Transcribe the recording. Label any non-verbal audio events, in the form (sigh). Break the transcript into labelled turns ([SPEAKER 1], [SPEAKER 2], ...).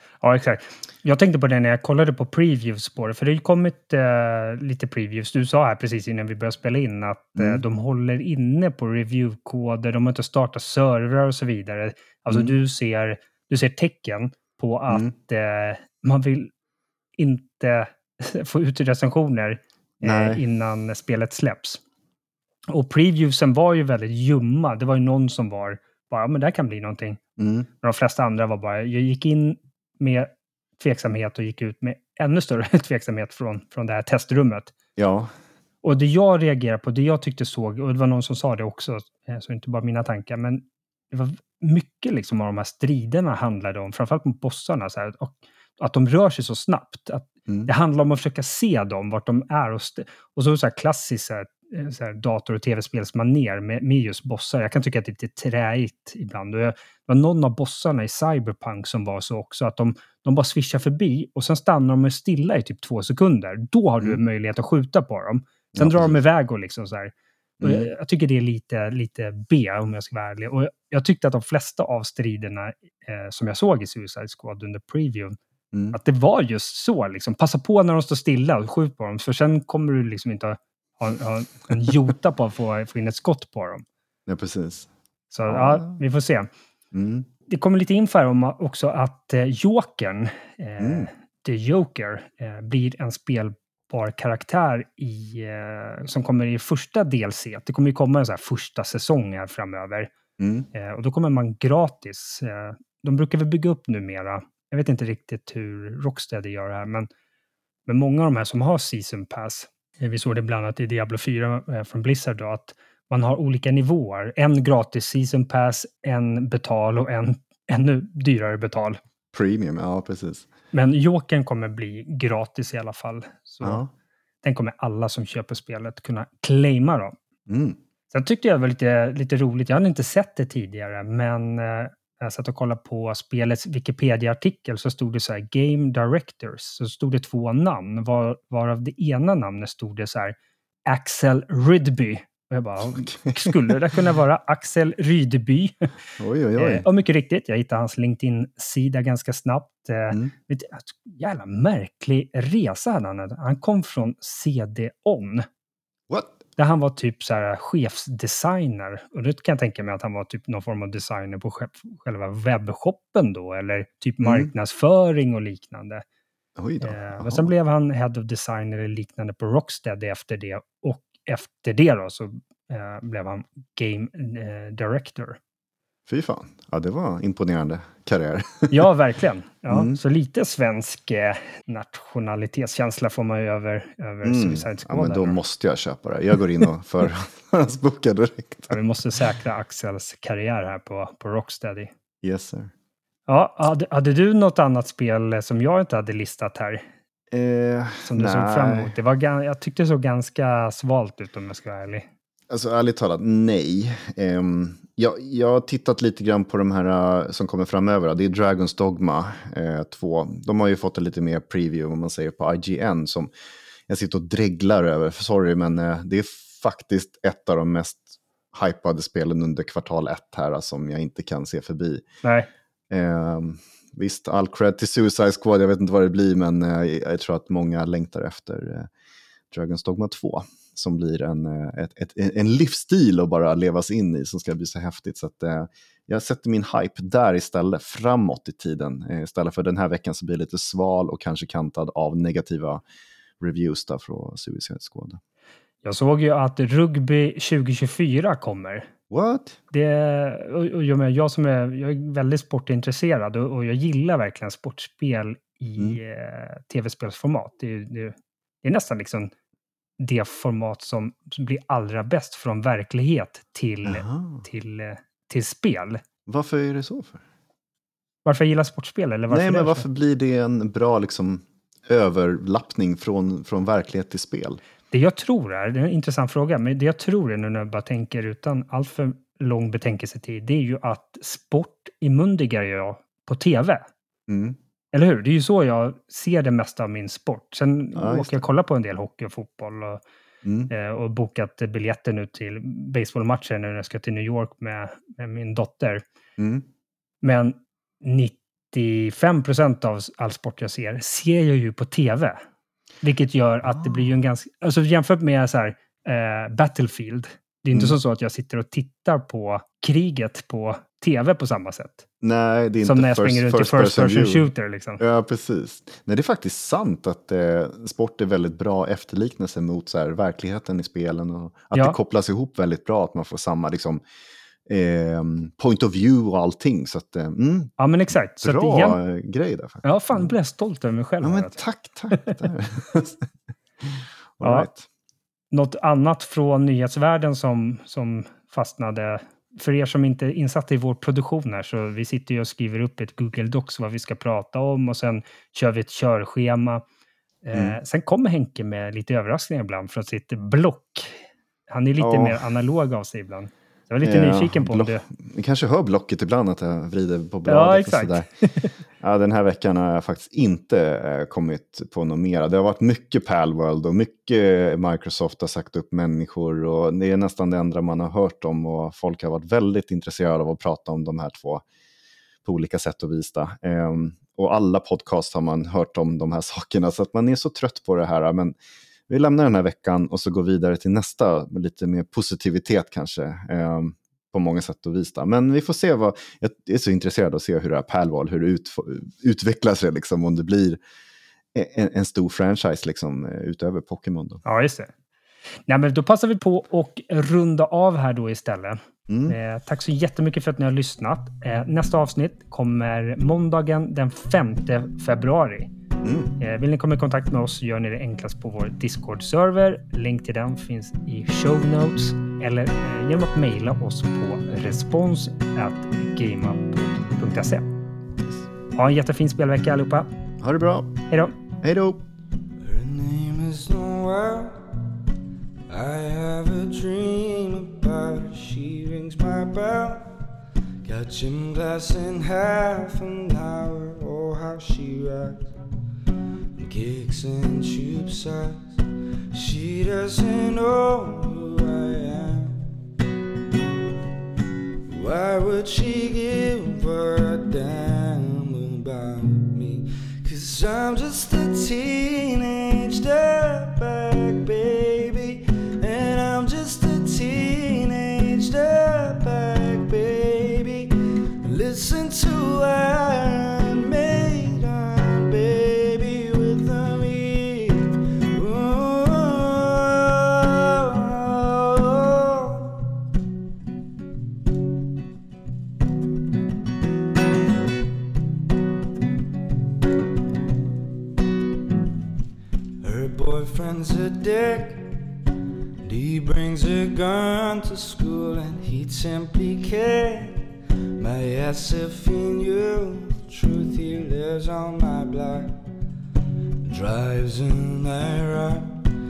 [SPEAKER 1] Ja, exakt. Jag tänkte på det när jag kollade på previews på det, för det har ju kommit eh, lite previews. Du sa här precis innan vi började spela in att eh, mm. eh, de håller inne på reviewkoder, de har inte startat servrar och så vidare. Alltså mm. du, ser, du ser tecken på mm. att mm. eh, man vill inte (laughs) få ut recensioner eh, innan spelet släpps. Och previewsen var ju väldigt ljumma. Det var ju någon som var bara, men det här kan bli någonting. Mm. Men de flesta andra var bara, jag gick in med tveksamhet och gick ut med ännu större (laughs) tveksamhet från, från det här testrummet.
[SPEAKER 2] Ja.
[SPEAKER 1] Och det jag reagerar på, det jag tyckte såg, och det var någon som sa det också, eh, så inte bara mina tankar, men det var mycket liksom av de här striderna handlade om, framförallt mot bossarna, så här, och att de rör sig så snabbt. Att mm. Det handlar om att försöka se dem, vart de är. Och, och så, så här klassiskt så här, så här, dator och tv-spelsmaner med, med just bossar. Jag kan tycka att det är lite träigt ibland. Och jag, det var någon av bossarna i Cyberpunk som var så också, att de, de bara swishar förbi och sen stannar de stilla i typ två sekunder. Då har du mm. möjlighet att skjuta på dem. Sen ja, drar de iväg och liksom så här. Mm. Jag, jag, tycker det är lite, lite B om jag ska vara ärlig. Och jag, jag tyckte att de flesta av striderna eh, som jag såg i Suicide Squad under previewn, mm. att det var just så. Liksom. Passa på när de står stilla och skjut på dem, för sen kommer du liksom inte ha, ha en jota på att få, få in ett skott på dem.
[SPEAKER 2] Ja, precis.
[SPEAKER 1] Så ja, ja vi får se. Mm. Det kommer lite info här om också att eh, Jokern, eh, mm. The Joker, eh, blir en spelbar karaktär i, eh, som kommer i första DLC. Det kommer ju komma en så här första säsong här framöver. Mm. Eh, och då kommer man gratis. Eh, de brukar väl bygga upp numera. Jag vet inte riktigt hur Rocksteady gör det här, men, men många av de här som har Season Pass vi såg det bland annat i Diablo 4 eh, från Blizzard då, att man har olika nivåer. En gratis season pass, en betal och en (laughs) ännu dyrare betal.
[SPEAKER 2] Premium, ja precis.
[SPEAKER 1] Men Jokern kommer bli gratis i alla fall. Så ja. Den kommer alla som köper spelet kunna claima då. Mm. Sen tyckte jag det var lite, lite roligt, jag hade inte sett det tidigare, men eh, jag satt och kollade på spelets Wikipedia-artikel så stod det så här Game Directors. Så stod det två namn, var, varav det ena namnet stod det så här Axel Rydby. Och jag bara, skulle det kunna vara Axel Rydby?
[SPEAKER 2] Oj, oj, oj.
[SPEAKER 1] Eh, och mycket riktigt, jag hittade hans LinkedIn-sida ganska snabbt. Eh, mm. Jävla märklig resa hade han. Han kom från CD-ON.
[SPEAKER 2] What?
[SPEAKER 1] Där han var typ så här chefsdesigner. Och det kan jag tänka mig att han var typ någon form av designer på själva webbshoppen då, eller typ mm. marknadsföring och liknande.
[SPEAKER 2] Oj då.
[SPEAKER 1] Eh, men sen blev han head of designer eller liknande på Rocksteady efter det. Och efter det då så eh, blev han game eh, director.
[SPEAKER 2] Fy fan, ja det var imponerande karriär. (laughs)
[SPEAKER 1] ja, verkligen. Ja, Så lite svensk eh, nationalitetskänsla får man ju över, över mm. Suicide Squad.
[SPEAKER 2] Ja, men då måste jag köpa det. Jag går in och (laughs) förhandsbokar direkt.
[SPEAKER 1] Ja, vi måste säkra Axels karriär här på, på Rocksteady.
[SPEAKER 2] Yes sir.
[SPEAKER 1] Ja, hade, hade du något annat spel som jag inte hade listat här?
[SPEAKER 2] Eh,
[SPEAKER 1] som du nej. såg fram emot? Det var, jag tyckte det såg ganska svalt ut om jag ska vara ärlig.
[SPEAKER 2] Alltså ärligt talat, nej. Um, jag, jag har tittat lite grann på de här uh, som kommer framöver. Det är Dragons Dogma 2. Uh, de har ju fått en lite mer preview, om man säger, på IGN. Som jag sitter och dreglar över, för sorry, men uh, det är faktiskt ett av de mest hypade spelen under kvartal ett här som jag inte kan se förbi.
[SPEAKER 1] Nej.
[SPEAKER 2] Um, visst, all cred till Suicide Squad, jag vet inte vad det blir, men jag tror att många längtar efter Dragons Dogma 2 som blir en, eh, ett, ett, en livsstil att bara levas in i som ska bli så häftigt. Så att, eh, jag sätter min hype där istället, framåt i tiden. Eh, istället för den här veckan så blir lite sval och kanske kantad av negativa reviews där från Suicide Squad.
[SPEAKER 1] Jag såg ju att Rugby 2024 kommer.
[SPEAKER 2] What?
[SPEAKER 1] Det, och, och jag, jag, som är, jag är väldigt sportintresserad och, och jag gillar verkligen sportspel i mm. eh, tv-spelsformat. Det, det, det, är nästan liksom det format som blir allra bäst från verklighet till, till, till spel.
[SPEAKER 2] Varför är det så? för?
[SPEAKER 1] Varför jag gillar sportspel? Eller varför
[SPEAKER 2] Nej, men varför blir det en bra liksom, överlappning från, från verklighet till spel?
[SPEAKER 1] Det jag tror är, det är en intressant fråga, men det jag tror är nu när jag bara tänker utan alltför lång betänkelsetid, det är ju att sport imundigar jag på tv. Mm. Eller hur? Det är ju så jag ser det mesta av min sport. Sen ja, åker jag kolla på en del hockey och fotboll och, mm. eh, och bokat biljetter nu till baseballmatcher när jag ska till New York med, med min dotter. Mm. Men 95 procent av all sport jag ser, ser jag ju på tv. Vilket gör att det blir ju en ganska... Alltså jämfört med så här, eh, Battlefield, det är inte mm. så att jag sitter och tittar på kriget på tv på samma sätt.
[SPEAKER 2] Nej, det är
[SPEAKER 1] Som
[SPEAKER 2] inte
[SPEAKER 1] när jag springer runt i first person, person shooter. Liksom.
[SPEAKER 2] Ja, precis. Nej, det är faktiskt sant att eh, sport är väldigt bra efterliknelse mot så här, verkligheten i spelen. Och att ja. det kopplas ihop väldigt bra, att man får samma liksom, eh, point of view och allting. Så att, eh, mm,
[SPEAKER 1] ja, men exakt.
[SPEAKER 2] Bra
[SPEAKER 1] så
[SPEAKER 2] att igen... grej där. Faktiskt.
[SPEAKER 1] Ja, fan, blev jag stolt över mig själv.
[SPEAKER 2] Ja, men tack, tack. (laughs)
[SPEAKER 1] All right. Något annat från nyhetsvärlden som, som fastnade för er som inte är insatta i vår produktion här, så vi sitter ju och skriver upp ett Google Docs vad vi ska prata om och sen kör vi ett körschema. Eh, mm. Eh, sen kommer Henke med lite överraskningar ibland från sitt block. Han är lite ja. mer analog av sig ibland. Jag var lite ja, nyfiken på om det...
[SPEAKER 2] Ni kanske hör blocket ibland att jag vrider på bladet.
[SPEAKER 1] Ja, exakt. Och sådär.
[SPEAKER 2] Ja, den här veckan har jag faktiskt inte eh, kommit på något mer. Det har varit mycket Palworld och mycket Microsoft har sagt upp människor. Och det är nästan det enda man har hört om och folk har varit väldigt intresserade av att prata om de här två på olika sätt och vis. Ehm, och alla podcast har man hört om de här sakerna så att man är så trött på det här. Men vi lämnar den här veckan och så går vidare till nästa med lite mer positivitet kanske. Eh, på många sätt och vis. Men vi får se vad, jag är så intresserad av att se hur det här pärlval, hur det ut, utvecklar sig, liksom, om det blir e-, en, en stor franchise liksom, eh, utöver Pokémon. Då.
[SPEAKER 1] Ja, just det. Nej, men då passar vi på att runda av här då istället. Mm. Eh, tack så jättemycket för att ni har lyssnat. Eh, nästa avsnitt kommer måndagen den 5 februari. Mm. Eh, vill ni komma i kontakt med oss gör ni det enklast på vår Discord-server. Länk till den finns i show notes eller eh, genom att mejla oss på respons.gameup.se. Ha en jättefin spelvecka allihopa.
[SPEAKER 2] Ha det bra.
[SPEAKER 1] Hej då.
[SPEAKER 2] Hej då.
[SPEAKER 3] I have a dream about her. She rings my bell. Got gym class in half an hour. Oh, how she rides. kicks and tube sides. She doesn't know who I am. Why would she give a damn about me? Cause I'm just a teenage dirtbag, as if